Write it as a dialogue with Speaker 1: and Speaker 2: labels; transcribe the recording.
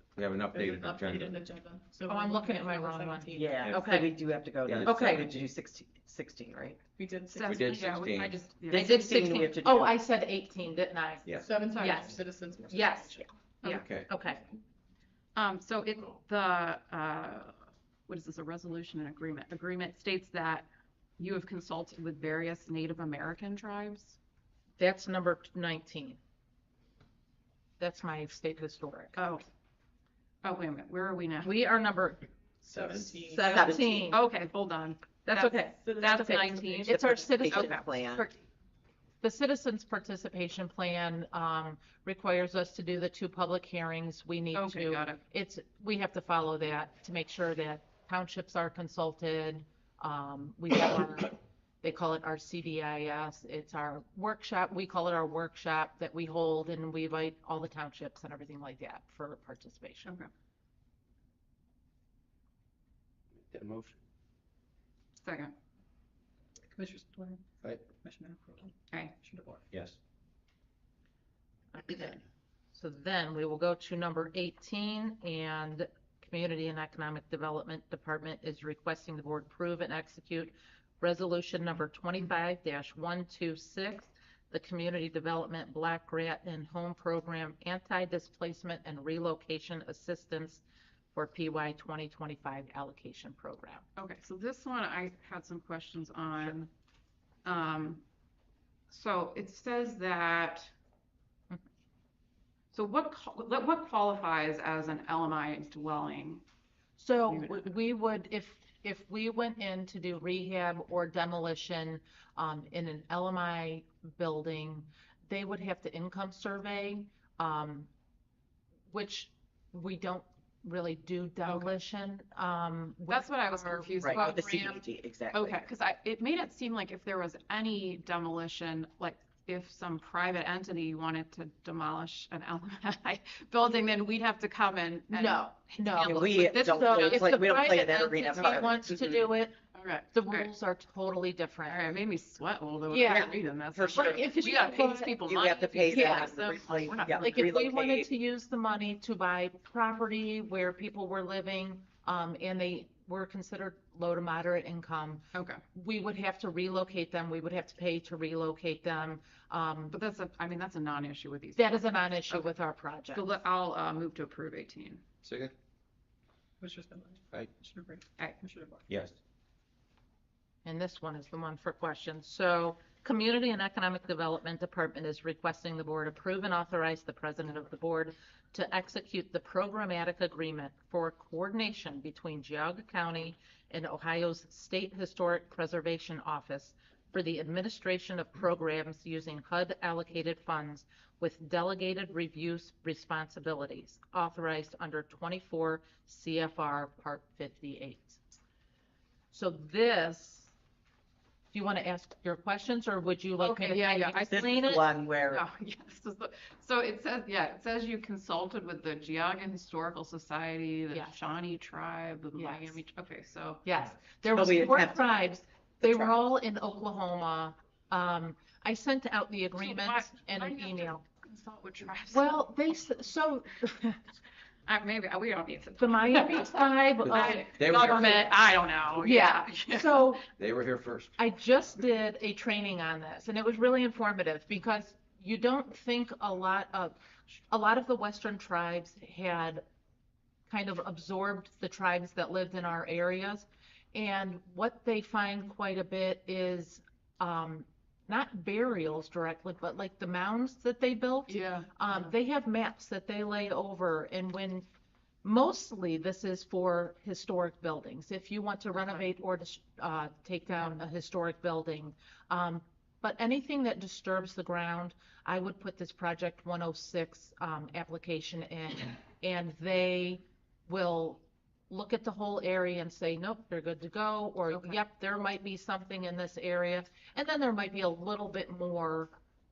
Speaker 1: We have an
Speaker 2: There's an
Speaker 1: updated
Speaker 2: updated
Speaker 1: agenda.
Speaker 2: agenda. So
Speaker 3: Oh, I'm
Speaker 2: we're
Speaker 3: looking at my
Speaker 2: number
Speaker 3: wrong one.
Speaker 2: 17.
Speaker 4: Yeah,
Speaker 3: Okay.
Speaker 4: so we do have to go
Speaker 1: Yeah,
Speaker 4: down.
Speaker 1: it's-
Speaker 3: Okay.
Speaker 4: We have to do 16, 16, right?
Speaker 2: We did six-
Speaker 1: We
Speaker 5: That's-
Speaker 1: did
Speaker 5: yeah, we- I
Speaker 1: 16.
Speaker 5: just-
Speaker 3: I
Speaker 4: The
Speaker 3: did
Speaker 4: 16 we
Speaker 3: 16.
Speaker 4: have to do.
Speaker 3: Oh, I said 18, didn't I?
Speaker 1: Yeah.
Speaker 2: seven times
Speaker 3: Yes.
Speaker 2: citizens.
Speaker 3: Yes.
Speaker 5: yeah.
Speaker 1: Okay.
Speaker 3: Okay,
Speaker 5: Um, so it, the, uh, what is this, a resolution and agreement? Agreement states that you have consulted with various Native American tribes?
Speaker 3: that's number 19. That's my state historic.
Speaker 5: Oh. Oh, wait a minute, where are we now?
Speaker 3: We are number
Speaker 2: Seventeen.
Speaker 3: 17.
Speaker 5: Okay, hold on.
Speaker 3: That's okay.
Speaker 5: That's
Speaker 3: okay.
Speaker 5: nineteen.
Speaker 3: It's our citizen,
Speaker 5: Okay.
Speaker 4: Plan.
Speaker 3: the citizens' participation plan um, requires us to do the two public hearings. We need
Speaker 5: Okay,
Speaker 3: to,
Speaker 5: got it.
Speaker 3: it's, we have to follow that to make sure that townships are consulted. Um, We have our, they call it our CDIS, it's our workshop, we call it our workshop that we hold and we invite all the townships and everything like that for participation.
Speaker 5: Okay,
Speaker 1: That motion.
Speaker 5: second.
Speaker 2: Commissioner Spillier.
Speaker 1: Aye.
Speaker 2: Commissioner Crowley.
Speaker 5: Aye.
Speaker 2: Commissioner DeBoer.
Speaker 1: Yes.
Speaker 3: Okay. So then we will go to number 18, and Community and Economic Development Department is requesting the board approve and execute Resolution Number 25-126, the Community Development Black Grant and Home Program Anti-Displacement and Relocation Assistance for PY 2025 Allocation Program.
Speaker 5: Okay, so this one I had some questions on. Um, so it says that, so what, qual- what qualifies as an LMI dwelling?
Speaker 3: So
Speaker 5: Leave it
Speaker 3: w- we would, if, if we went in to do rehab or demolition um, in an LMI building, they would have to income survey, um, which we don't really do demolition. um, with
Speaker 5: That's what I was
Speaker 3: our-
Speaker 5: confused
Speaker 4: Right,
Speaker 5: about.
Speaker 4: with the
Speaker 5: Graham.
Speaker 4: CDBG, exactly.
Speaker 5: Okay, because I, it made it seem like if there was any demolition, like if some private entity wanted to demolish an LMI building, then we'd have to come and. and-
Speaker 3: No,
Speaker 4: And
Speaker 3: no.
Speaker 4: we
Speaker 5: This-
Speaker 4: don't,
Speaker 3: So
Speaker 4: we don't
Speaker 3: if
Speaker 4: play,
Speaker 3: the
Speaker 4: we don't play in
Speaker 3: private
Speaker 4: that arena.
Speaker 3: entity
Speaker 4: part.
Speaker 3: wants to
Speaker 4: Mhm.
Speaker 3: do it,
Speaker 5: All right,
Speaker 3: the
Speaker 5: all right,
Speaker 3: rules are totally
Speaker 5: All
Speaker 3: different.
Speaker 5: right, it made me sweat a little bit
Speaker 3: Yeah.
Speaker 5: reading this.
Speaker 4: For
Speaker 5: I'm like,
Speaker 4: sure.
Speaker 3: If
Speaker 5: We
Speaker 3: you
Speaker 5: gotta pay
Speaker 3: go-
Speaker 5: these people
Speaker 4: You
Speaker 5: money.
Speaker 4: have to pay
Speaker 3: Yeah,
Speaker 4: them,
Speaker 5: so-
Speaker 4: replace,
Speaker 5: we're not-
Speaker 4: yeah,
Speaker 3: Like if we wanted
Speaker 4: relocate.
Speaker 3: to use the money to buy property where people were living, um, and they were considered low to moderate income,
Speaker 5: Okay,
Speaker 3: we would have to relocate them, we would have to pay to relocate them. Um,
Speaker 5: but that's a, I mean, that's a non-issue with these.
Speaker 3: that is a non-issue
Speaker 5: Okay.
Speaker 3: with our project.
Speaker 5: So let- I'll uh, move to approve 18.
Speaker 1: Second?
Speaker 2: Commissioner Spillier.
Speaker 1: Aye.
Speaker 2: Commissioner Brea.
Speaker 5: Aye.
Speaker 2: Commissioner DeBoer.
Speaker 1: Yes.
Speaker 3: And this one is the one for questions. So Community and Economic Development Department is requesting the board approve and authorize the president of the board to execute the programmatic agreement for coordination between Geauga County and Ohio's State Historic Preservation Office for the administration of programs using HUD allocated funds with delegated review responsibilities authorized under 24 CFR Part 58. So this, do you want to ask your questions or would you like me
Speaker 5: Okay, yeah, yeah,
Speaker 3: to
Speaker 5: I-
Speaker 4: This
Speaker 3: explain
Speaker 4: is
Speaker 3: it?
Speaker 4: one where,
Speaker 5: Oh, yes, this is the- so it says, yeah, it says you consulted with the Geauga Historical Society, the
Speaker 3: Yes.
Speaker 5: Shawnee Tribe, the
Speaker 3: Yes.
Speaker 5: Miami, okay, so.
Speaker 3: Yes, there
Speaker 4: But
Speaker 3: was
Speaker 4: we didn't
Speaker 3: four
Speaker 4: have to-
Speaker 3: tribes. They were
Speaker 4: tribes.
Speaker 3: all in Oklahoma. Um, I sent out the
Speaker 5: why-
Speaker 3: agreement and
Speaker 5: why
Speaker 3: an
Speaker 5: you have to-
Speaker 3: email.
Speaker 5: Consult with tribes.
Speaker 3: Well, they, s- so
Speaker 5: Uh, Maybe, uh, we don't need to.
Speaker 3: the Miami tribe, um,
Speaker 5: I-
Speaker 1: They were-
Speaker 5: Government, I don't know, yeah.
Speaker 3: Yeah. so
Speaker 1: They were here first.
Speaker 3: I just did a training on this and it was really informative because you don't think a lot of, a lot of the Western tribes had kind of absorbed the tribes that lived in our areas. And what they find quite a bit is um, not burials directly, but like the mounds that they built.
Speaker 5: Yeah.
Speaker 3: Um, they have maps that they lay over and when, mostly this is for historic buildings. If you want to renovate or, dis- uh, take down a historic building. Um, but anything that disturbs the ground, I would put this project one oh six, um, application in. And they will look at the whole area and say, nope, they're good to go, or
Speaker 5: Okay.
Speaker 3: yep, there might be something in this area. And then there might be a little bit more